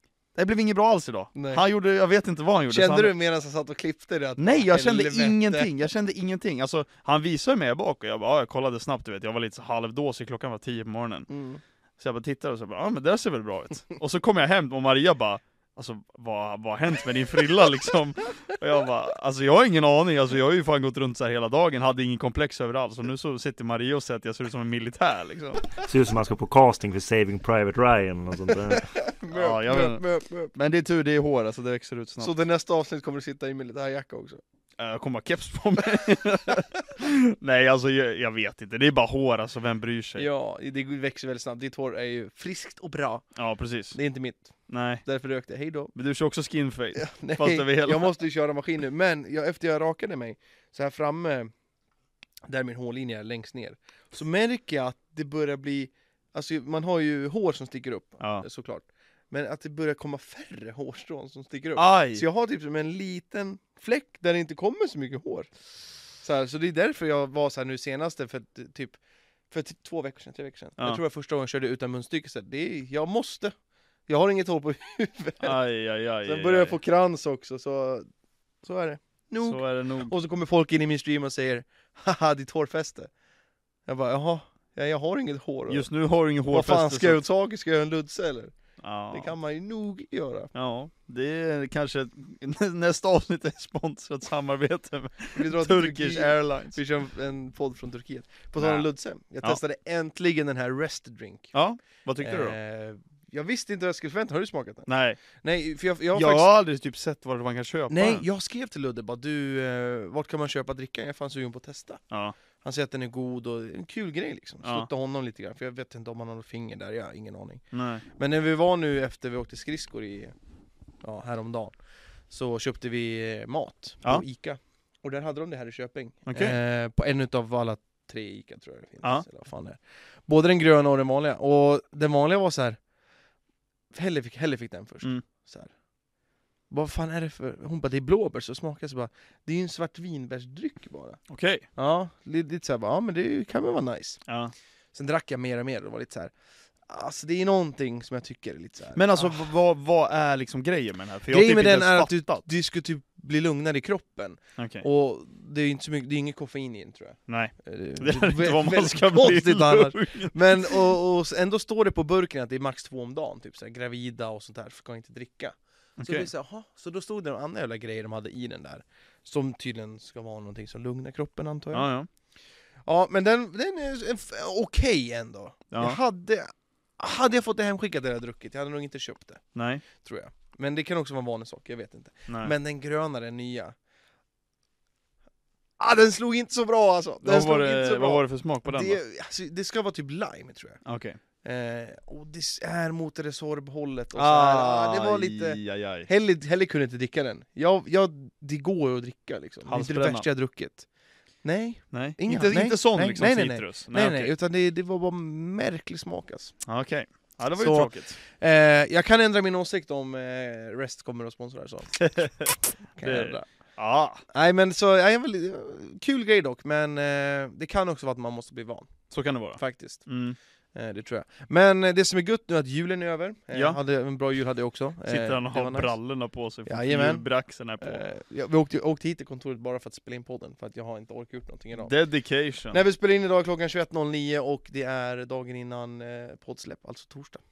det blev inget bra alls idag. Nej. Han gjorde, jag vet inte vad han gjorde. så Kände han, du medan jag satt och klippte det? Att, Nej jag kände helvete. ingenting, jag kände ingenting. Alltså han visade mig bak och jag bara, ja, jag kollade snabbt du vet, jag var lite så halvdåsig, klockan var 10 på morgonen. Mm. Så jag bara tittade och så bara, ja men det ser väl bra ut. Och så kom jag hem och Maria bara, alltså vad, vad har hänt med din frilla liksom? Och jag bara, alltså jag har ingen aning, alltså jag har ju fan gått runt så här hela dagen, hade ingen komplex överallt. Så nu så sitter Maria och säger att jag ser ut som en militär liksom. Ser ut som man ska på casting för Saving Private Ryan och sånt där. Ja, jag Möp, vet. möp, möp. Men det är tur, det är hår alltså, det växer ut snabbt. Så det nästa avsnitt kommer du sitta i militärjacka också? Eh, Jag kommer ha keps på mig. Nej alltså jag, jag vet inte, det är bara hår alltså, vem bryr sig? Ja, det växer väldigt snabbt. Ditt hår är ju friskt och bra. Ja precis. Det är inte mitt. Nej. Därför rök det. Hej då. Men du kör också skinfade? Ja, Nej, Fast över hela. jag måste ju köra maskin nu. Men jag, efter jag rakade mig, så här framme, där min hårlinje är längst ner, så märker jag att det börjar bli, alltså man har ju hår som sticker upp, Ja. såklart. Men att det börjar komma färre hårstrån som sticker upp. Aj! Så jag har typ som en liten fläck där det inte kommer så mycket hår. Så, här, så det är därför jag var så här nu senaste, för att, eh, typ för typ två veckor sedan, tre veckor sedan. Ja. Jag tror jag första gången körde utan munstycke, så här, det är, jag måste. Jag har inget hår på huvudet. Aj, aj, aj, Sen aj, börjar jag aj. få krans också, så så är det. Nog. Så är det nog. Och så kommer folk in i min stream och säger Haha, ditt hårfäste. Jag bara, jaha, jag, jag har inget hår. Just nu har du ingen Vad hårfäste. fan ska jag så- åt saker? Ska jag göra en ludse eller? Ja. Det kan man ju nog göra. Ja, det är kanske nästa avsnitt är sponsrat samarbete med Vi drar till Turkish Turkiet. Airlines. Vi kör en- en podd från Turkiet. På tal om Nä. ludse, jag Ja. testade äntligen den här rest drink. Ja, vad tyckte du då? Eh, Jag visste inte vad jag skulle förvänta mig. Har du smakat den? Nej, Nej, för jag, jag jag har, har faktiskt... aldrig typ sett var man kan köpa Nej, den. jag skrev till Ludde bara du, eh, vart kan man köpa drickan? Jag fanns sugen på att testa. Ja. Han säger att den är god och en kul grej liksom. Ja. Stötta honom lite grann, för jag vet inte om han har något finger där, jag har ingen aning. Nej. Men när vi var nu efter vi åkte skridskor i, ja häromdagen, så köpte vi eh, mat Ja. på Ica. Och där hade de det här i Köping. Okej. Eh, på en utav alla tre Ica tror jag det finns. Ja. Eller vad fan det är. Både den gröna och den vanliga. Och den vanliga var så här. Helle fick, Helle fick den först. Mm. Så här. Vad fan är det för... Hon bara, det är blåbär, så smakar så bara, det är ju en svart vinbärsdryck bara. Okej. Ja, lite lite så här, bara, ja men det kan väl vara nice. Ja. Sen drack jag mer och mer och det var lite så här. Alltså det är någonting som jag tycker är lite så här. Men alltså ah. vad, vad är liksom grejen med den här? För jag grejen typ med inte den ens är att du, fattat. du ska typ blir lugnare i kroppen. Okej, Och det är ju inte så mycket, det är inget koffein i den tror jag. nej. Eh, Det Det är inte vad man väldigt ska bli konstigt annars. lugn. Men och, och ändå står det på burken att det är max två om dagen, typ så här, gravida och sånt där, ska inte dricka. Så, det Okej. är så, här, "Jaha." så då stod det några andra jävla grejer de hade i den där, som tydligen ska vara någonting som lugnar kroppen antar jag. Ja, Ja, ja. men den, den är en f- okej ändå. Jag ja. hade, hade jag fått det hemskickat det jag hade druckit, jag hade nog inte köpt det, Nej, tror jag. Men det kan också vara en vanlig sak, jag vet inte. nej. Men den gröna, den nya. Ah, den slog inte så bra alltså! Den vad, slog var inte det, så vad bra. var det för smak på den då? det, alltså, det ska vara typ lime tror jag. Okej. Eh, och det är mot Resorb-hållet och så här. Ah, det var lite... Aj, aj, aj. Heller, heller kunde inte dricka den. Jag, jag, det går ju att dricka liksom. Det är inte det Halsbränna. värsta jag druckit. Nej, Nej. Inga, inte, nej, inte sån nej, liksom nej, nej, nej. citrus? nej, nej, okej. utan det, det var bara märklig smak alltså. Ja, Okej. Ja, det var ju Så- tråkigt. eh, Jag kan ändra min åsikt om eh, Rest kommer att sponsra så. Kan jag Det- ändra. Ja, Nej men så, ja, en väldigt, kul grej dock, men eh, det kan också vara att man måste bli van, så kan det vara. faktiskt. Mm. Eh, Det tror jag. Men eh, det som är gött nu är att julen är över. Eh, Ja. Hade, en bra jul hade jag också. Eh, Sitter han och det har var nice. brallorna på sig, för Jajamän. julbraxen är på. Eh, ja, vi åkte, åkte hit till kontoret bara för att spela in podden, för att jag har inte orkat gjort någonting idag. Dedication. När vi spelar in idag är klockan 21.09 och det är dagen innan eh, poddsläpp, alltså torsdag.